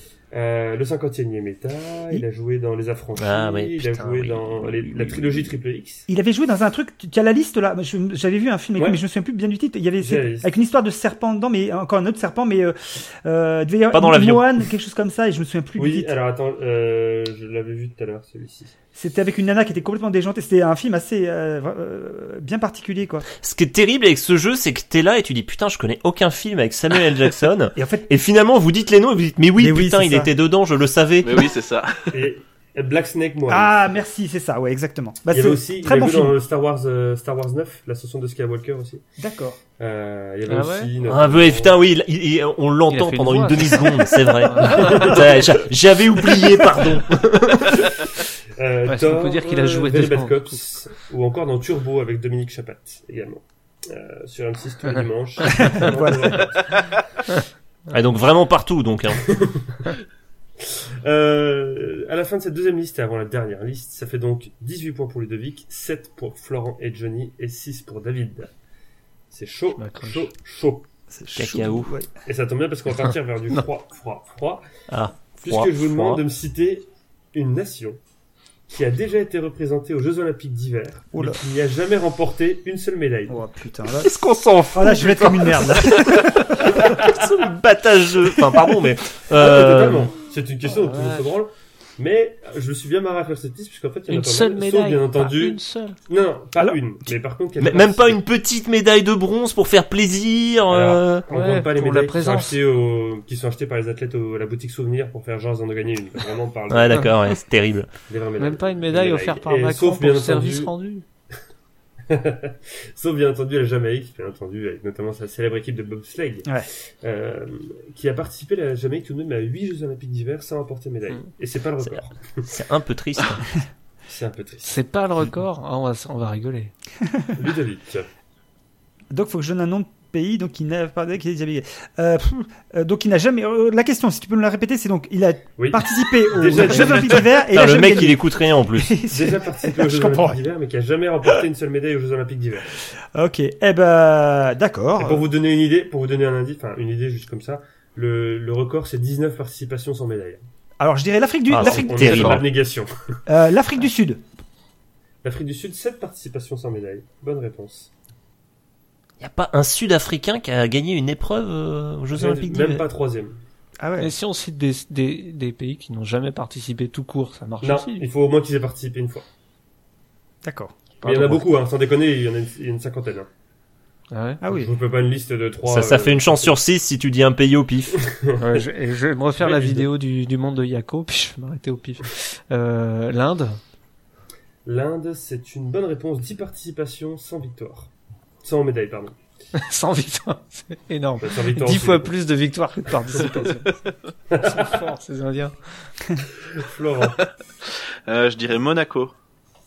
Euh, le 50e est méta, il a joué dans Les Affranchis, Ah oui, il a putain, joué oui. dans Oui, les- oui, la oui, trilogie oui. Triple X. Il avait joué dans un truc. Tu tu as la liste là. Je- J'avais vu un film, avec lui, Ouais. mais je me souviens plus bien du titre. Il y avait J'ai la c'est- liste. avec une histoire de serpent dedans, mais encore un autre serpent, mais euh, euh, il devait y avoir Pas dans l'avion. Mohan, quelque chose comme ça, et je me souviens plus du Oui, titre. alors attends, euh, je l'avais vu tout à l'heure, celui-ci. C'était avec une nana qui était complètement déjantée. C'était un film assez euh, euh, bien particulier, quoi. Ce qui est terrible avec ce jeu, c'est que t'es là et tu dis putain, je connais aucun film avec Samuel L. Jackson. Et en fait, Et finalement, vous dites les noms et vous dites mais oui, Mais oui, putain, c'est il ça. était dedans, je le savais. Mais oui, c'est ça. Et et Black Snake, moi. ah merci, c'est ça. Ouais, exactement. Bah, il y c'est avait aussi, il très a bon joué dans film. le Star Wars, euh, Star Wars 9, l'ascension de Skywalker aussi. D'accord. Euh, il y avait Ah aussi... une- Ah ouais, putain, oui, il- il- il- on Il a l'entend fait pendant une une voix. demi-seconde, c'est vrai. Putain, j'a- J'avais oublié, pardon. Euh, Ouais, ça, on peut dire qu'il a euh, joué Very dedans. Bad Cops, ou encore dans Turbo avec Dominique Chapat également. Euh, sur M6 tous les dimanches. Voilà. Et donc vraiment partout, donc. hein. Euh, à la fin de cette deuxième liste et avant la dernière liste, ça fait donc 18 points pour Ludovic, 7 pour Florent et Johnny et 6 pour David. C'est chaud, Je m'accroche. chaud, chaud. C'est Cacao. chaud, ouais. Et ça tombe bien parce qu'on va partir vers du froid, froid, froid. Ah, Puisque froid, je vous demande froid. de me citer une nation qui a déjà été représentée aux Jeux Olympiques d'hiver, Oh là. mais qui n'y a jamais remporté une seule médaille. Oh putain, là. Qu'est-ce qu'on s'en fout Ah là, je vais être comme une merde. là. ce battage de- Enfin, pardon, mais... Ah, euh, totalement. C'est une question dont tout le monde se branle. Mais euh, je me suis bien marré à faire cette liste puisqu'en fait il y en a Une pas seule mal, sauf, médaille. bien pas entendu. Une seule. Non, non, pas Alors, une. Mais par contre, il y en a m- même pas six. une petite médaille de bronze pour faire plaisir. euh, On Ouais, compte pas les médailles pour la qui sont, présence. achetées au- qui sont achetées par les athlètes au- à la boutique souvenir pour faire genre d'en gagner une. Vraiment, on parle Ouais, d'accord, ouais, c'est terrible. des vraies médailles. Même pas une médaille Une offerte par médaille. Et Macron sauf, pour bien le service entendu, rendu. Sauf bien entendu la Jamaïque, bien entendu, avec notamment sa célèbre équipe de bobsleigh, Ouais. euh, qui a participé la Jamaïque tout de même à 8 Jeux Olympiques d'hiver sans remporter médaille. Mm. Et c'est pas le C'est- record. C'est un peu triste. C'est un peu triste. C'est pas le record. Ah, on, va, on va rigoler. Ludovic. Donc, faut que je donne un nom de pays donc il n'a pas qui est diabétique. Euh, pff, euh, donc il n'a jamais euh, la question si tu peux me la répéter c'est donc il a Oui. participé aux Déjà, Jeux Olympiques d'hiver et il Putain, a le jamais mec, il gagné. écoute rien en plus. Déjà participé aux Je Jeux comprends. Olympiques d'hiver, mais qui a jamais remporté une seule médaille aux Jeux Olympiques d'hiver. OK. Eh ben Oh. Et pour d'accord. vous donner une idée, pour vous donner un indice, enfin une idée juste comme ça, le, le record c'est 19 participations sans médaille. Alors je dirais l'Afrique du Ah, l'Afrique On c'est est terrible. sur l'abnégation. euh, l'Afrique du Sud. L'Afrique du Sud, 7 participations sans médaille. Bonne réponse. Y a pas un Sud-Africain qui a gagné une épreuve euh, aux Jeux Même, Olympiques même d'hiver pas troisième. Ah Et si on cite des, des, des pays qui n'ont jamais participé tout court, ça marche Non, aussi. il faut au moins qu'ils aient participé une fois. D'accord. Mais il y en Pardon. a beaucoup, hein, sans déconner, il y en a une, il y en a une cinquantaine. hein. Ah ouais Ah Je oui. vous fais pas une liste de trois. Ça, ça euh, fait une chance sur six si tu dis un pays au pif. Ouais, je, et je vais me refaire Ouais, la l'idée. vidéo du, du monde de Yako, puis je vais m'arrêter au pif. Euh, L'Inde, L'Inde, c'est une bonne réponse. 10 participations sans victoire. Sans médaille, pardon. 100 victoires, c'est énorme. Sur Victor, 10 c'est fois beaucoup. plus de victoires que de participation. Ils sont forts, ces Indiens. Florent. Euh, je dirais Monaco.